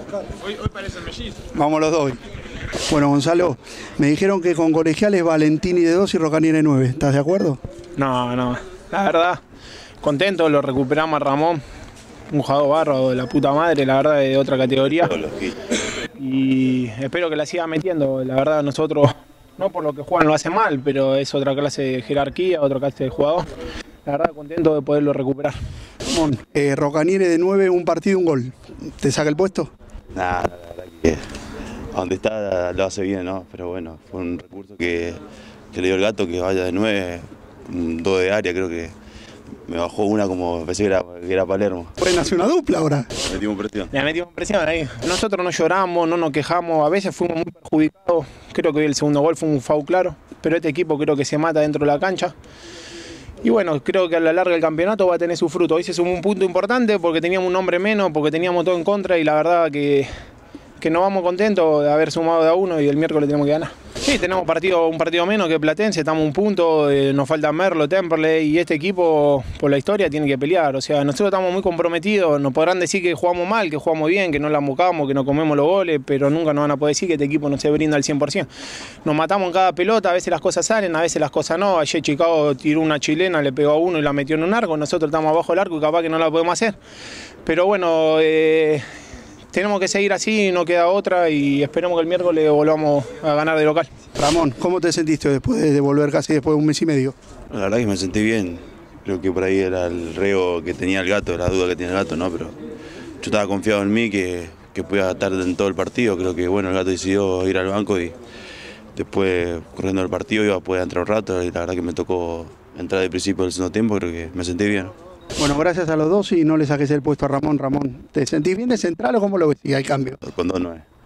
Hoy, hoy parece el mellizo. Vamos los dos. hoy. Bueno, Gonzalo, me dijeron que con colegiales Valentini de 2 y Rocanieri de 9. ¿Estás de acuerdo? No, no. La verdad, contento, lo recuperamos a Ramón. Un jugador barro de la puta madre, la verdad, de otra categoría. Y espero que la siga metiendo. La verdad, nosotros, no por lo que juegan lo hace mal, pero es otra clase de jerarquía, otra clase de jugador. La verdad, contento de poderlo recuperar. Ramón, eh, Rocanieri de 9, un partido, un gol. ¿Te saca el puesto? Nada, la verdad que a donde está lo hace bien, ¿no? Pero bueno, fue un recurso que, que le dio el gato que vaya de 9, dos de área, creo que me bajó una como pensé que era, que era Palermo. Pues nació una dupla ahora. Metimos presión. Le metimos presión ahí. Nosotros no lloramos, no nos quejamos, a veces fuimos muy perjudicados. Creo que hoy el segundo gol fue un foul claro, pero este equipo creo que se mata dentro de la cancha. Y bueno, creo que a la larga el campeonato va a tener su fruto. Hoy se un punto importante porque teníamos un hombre menos, porque teníamos todo en contra y la verdad que, que nos vamos contentos de haber sumado de a uno y el miércoles tenemos que ganar. Sí, tenemos partido, un partido menos que Platense, estamos un punto, eh, nos falta Merlo, Temperley y este equipo por la historia tiene que pelear. O sea, nosotros estamos muy comprometidos, nos podrán decir que jugamos mal, que jugamos bien, que no la buscamos, que no comemos los goles, pero nunca nos van a poder decir que este equipo no se brinda al 100%. Nos matamos en cada pelota, a veces las cosas salen, a veces las cosas no. Ayer Chicago tiró una chilena, le pegó a uno y la metió en un arco, nosotros estamos abajo del arco y capaz que no la podemos hacer. Pero bueno, eh, tenemos que seguir así, no queda otra y esperemos que el miércoles volvamos a ganar de local. Ramón, ¿cómo te sentiste después de volver casi después de un mes y medio? La verdad que me sentí bien. Creo que por ahí era el reo que tenía el gato, la duda que tiene el gato, ¿no? Pero yo estaba confiado en mí que, que podía estar en todo el partido. Creo que bueno, el gato decidió ir al banco y después corriendo el partido iba a poder entrar un rato y la verdad que me tocó entrar de principio del segundo tiempo, creo que me sentí bien. Bueno, gracias a los dos y no le saques el puesto a Ramón. Ramón, ¿te sentís bien de central o cómo lo ves? Y hay cambio. Con dos nueve.